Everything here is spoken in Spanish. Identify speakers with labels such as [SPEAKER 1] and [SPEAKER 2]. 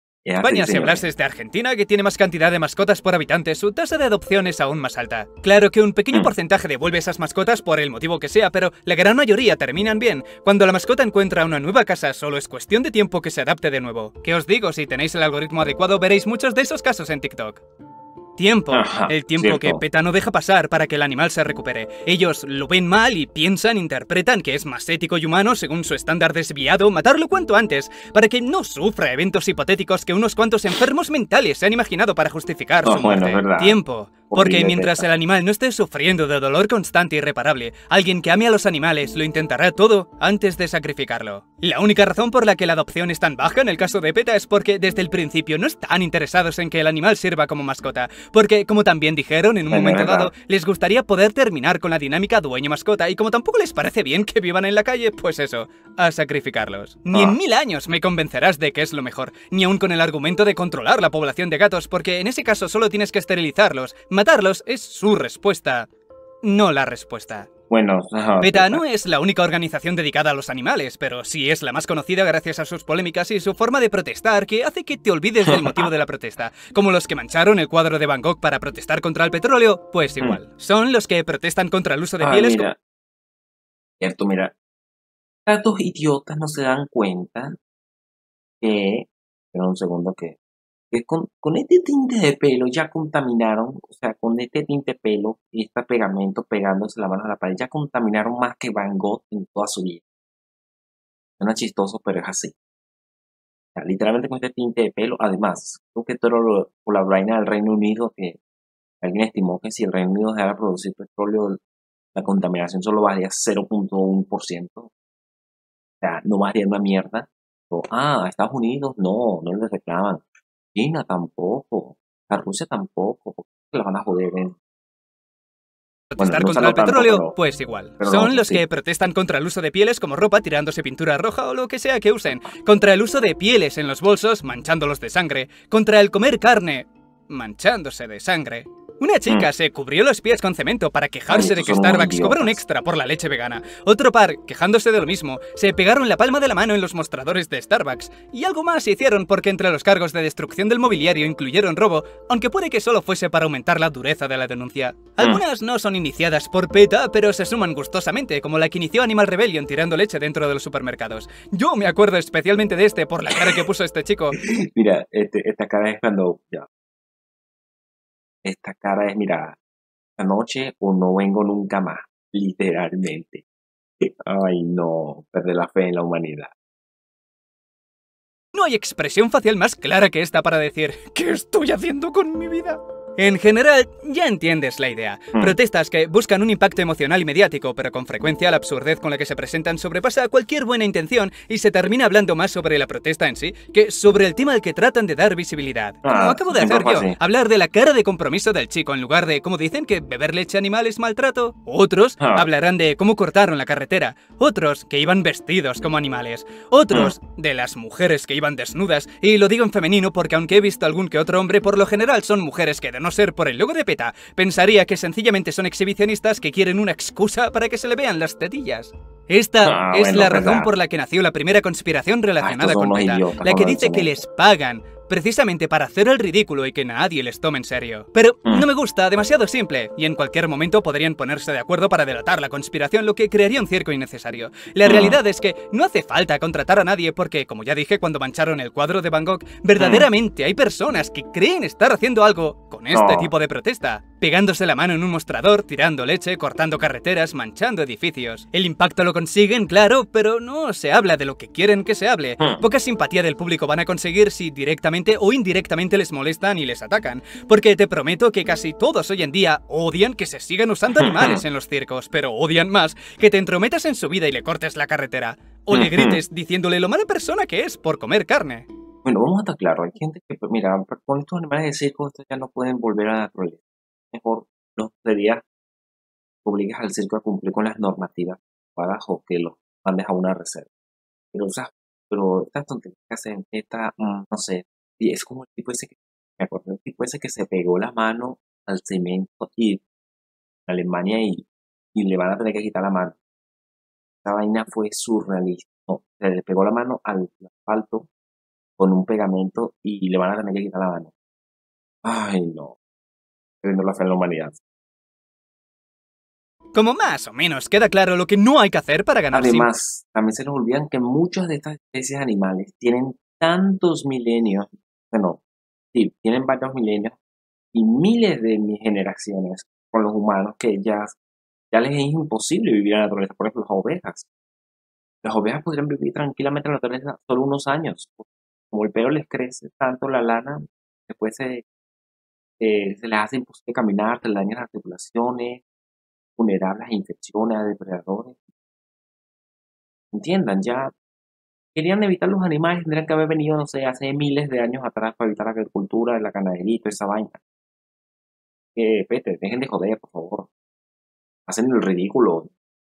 [SPEAKER 1] España, si hablases de Argentina, que tiene más cantidad de mascotas por habitante, su tasa de adopción es aún más alta. Claro que un pequeño mm. porcentaje devuelve esas mascotas por el motivo que sea, pero la gran mayoría terminan bien. Cuando la mascota encuentra una nueva casa, solo es cuestión de tiempo que se adapte de nuevo. ¿Qué os digo? Si tenéis el algoritmo adecuado, veréis muchos de esos casos en TikTok. Tiempo. el tiempo que PETA no deja pasar para que el animal se recupere. Ellos lo ven mal y piensan, interpretan que es más ético y humano, según su estándar desviado, matarlo cuanto antes, para que no sufra eventos hipotéticos que unos cuantos enfermos mentales se han imaginado para justificar su muerte. Tiempo. Porque mientras el animal no esté sufriendo de dolor constante y irreparable, alguien que ame a los animales lo intentará todo antes de sacrificarlo. La única razón por la que la adopción es tan baja en el caso de PETA es porque desde el principio no están interesados en que el animal sirva como mascota, porque como también dijeron en un momento dado, les gustaría poder terminar con la dinámica dueño-mascota y como tampoco les parece bien que vivan en la calle, pues eso, a sacrificarlos. Ni en ah. mil años me convencerás de que es lo mejor, ni aun con el argumento de controlar la población de gatos, porque en ese caso solo tienes que esterilizarlos, Matarlos es su respuesta, no la respuesta.
[SPEAKER 2] Bueno,
[SPEAKER 1] PETA no es la única organización dedicada a los animales, pero sí es la más conocida gracias a sus polémicas y su forma de protestar que hace que te olvides del motivo de la protesta. Como los que mancharon el cuadro de Van Gogh para protestar contra el petróleo, pues hmm. igual. Son los que protestan contra el uso de pieles.
[SPEAKER 2] Mira. Cierto, mira. Idiotas no se dan cuenta que. Espera un segundo que con, con, este tinte de pelo ya contaminaron, o sea, con este tinte de pelo y este pegamento pegándose la mano a la pared, ya contaminaron más que Van Gogh en toda su vida. Suena chistoso, pero es así. Literalmente con este tinte de pelo, además, creo que todo por la vaina del Reino Unido, que alguien estimó que si el Reino Unido dejara producir petróleo, la contaminación solo bajaría 0.1%. O sea, no bajaría una mierda. Ah, Estados Unidos, no, no les reclaman. China tampoco, a Rusia tampoco, porque la van a joder
[SPEAKER 1] Protestar contra el petróleo, pues igual. Son los que protestan contra el uso de pieles como ropa tirándose pintura roja o lo que sea que usen, contra el uso de pieles en los bolsos manchándolos de sangre, contra el comer carne manchándose de sangre, Una chica se cubrió los pies con cemento para quejarse de que Starbucks cobra un extra por la leche vegana. Otro par, quejándose de lo mismo, se pegaron la palma de la mano en los mostradores de Starbucks. Y algo más hicieron porque entre los cargos de destrucción del mobiliario incluyeron robo, aunque puede que solo fuese para aumentar la dureza de la denuncia. Algunas no son iniciadas por PETA, pero se suman gustosamente, como la que inició Animal Rebellion tirando leche dentro de los supermercados. Yo me acuerdo especialmente de este por la cara que puso este chico.
[SPEAKER 2] Mira, este, esta cara es cuando. Ya. Esta cara es, mira, anoche o no vengo nunca más. Literalmente. Ay, no. Perder la fe en la humanidad.
[SPEAKER 1] No hay expresión facial más clara que esta para decir ¿Qué estoy haciendo con mi vida? En general, ya entiendes la idea.
[SPEAKER 2] Mm.
[SPEAKER 1] Protestas que buscan un impacto emocional y mediático, pero con frecuencia la absurdez con la que se presentan sobrepasa cualquier buena intención y se termina hablando más sobre la protesta en sí que sobre el tema al que tratan de dar visibilidad. Como
[SPEAKER 2] Ah,
[SPEAKER 1] acabo de hacer yo, hablar de la cara de compromiso del chico en lugar de, como dicen, que beber leche animal es maltrato. Otros
[SPEAKER 2] Ah.
[SPEAKER 1] hablarán de cómo cortaron la carretera. Otros que iban vestidos como animales. Otros de las mujeres que iban desnudas. Y lo digo en femenino porque aunque he visto algún que otro hombre, por lo general son mujeres que de no ser por el logo de PETA, pensaría que sencillamente son exhibicionistas que quieren una excusa para que se le vean las tetillas. Esta
[SPEAKER 2] Ah,
[SPEAKER 1] es
[SPEAKER 2] bueno,
[SPEAKER 1] la razón por la que nació la primera conspiración relacionada
[SPEAKER 2] estos son
[SPEAKER 1] con PETA,
[SPEAKER 2] idiotas,
[SPEAKER 1] la que dice que les pagan precisamente para hacer el ridículo y que nadie les tome en serio. Pero
[SPEAKER 2] Mm.
[SPEAKER 1] no me gusta, demasiado simple, y en cualquier momento podrían ponerse de acuerdo para delatar la conspiración, lo que crearía un circo innecesario. La
[SPEAKER 2] Mm.
[SPEAKER 1] realidad es que no hace falta contratar a nadie porque, como ya dije cuando mancharon el cuadro de Van Gogh, verdaderamente hay personas que creen estar haciendo algo con este tipo de protesta, pegándose la mano en un mostrador, tirando leche, cortando carreteras, manchando edificios. El impacto lo consiguen, claro, pero no se habla de lo que quieren que se hable.
[SPEAKER 2] Hmm.
[SPEAKER 1] Poca simpatía del público van a conseguir si directamente o indirectamente les molestan y les atacan. Porque te prometo que casi todos hoy en día odian que se sigan usando animales en los circos, pero odian más que te entrometas en su vida y le cortes la carretera. O le grites diciéndole lo mala persona que es por comer carne.
[SPEAKER 2] Bueno, vamos a estar claros. Hay gente que, pues, mira, con estos animales de circo, estos ya no pueden volver a la naturaleza. Mejor no sería obligas al circo a cumplir con las normativas adecuadas o que los mandes a una reserva. Pero, sea, pero estas tonterías que hacen, esta, mm, no sé, y es como el tipo ese que, me acuerdo del tipo ese que se pegó la mano al cemento y en Alemania y, y le van a tener que quitar la mano. Esta vaina fue surrealista. No, se le pegó la mano al asfalto con un pegamento y le van a tener que quitar la mano. Ay, no. Perdiendo la fe en la humanidad.
[SPEAKER 1] Como más o menos queda claro lo que no hay que hacer para ganar
[SPEAKER 2] Además, también se nos olvidan que muchas de estas especies animales tienen tantos milenios, bueno, sí, tienen varios milenios y miles de mi- generaciones con los humanos que ya, ya les es imposible vivir en la naturaleza. Por ejemplo, las ovejas. Las ovejas podrían vivir tranquilamente en la naturaleza solo unos años. Como el pelo les crece tanto la lana, después se, eh, se les hace imposible caminar, se les dañan las articulaciones, vulnerables a infecciones, a depredadores. Entiendan, ya querían evitar los animales, tendrían que haber venido, no sé, hace miles de años atrás para evitar la agricultura, la ganadería y toda esa vaina. Eh, vete, dejen de joder, por favor. Hacen el ridículo.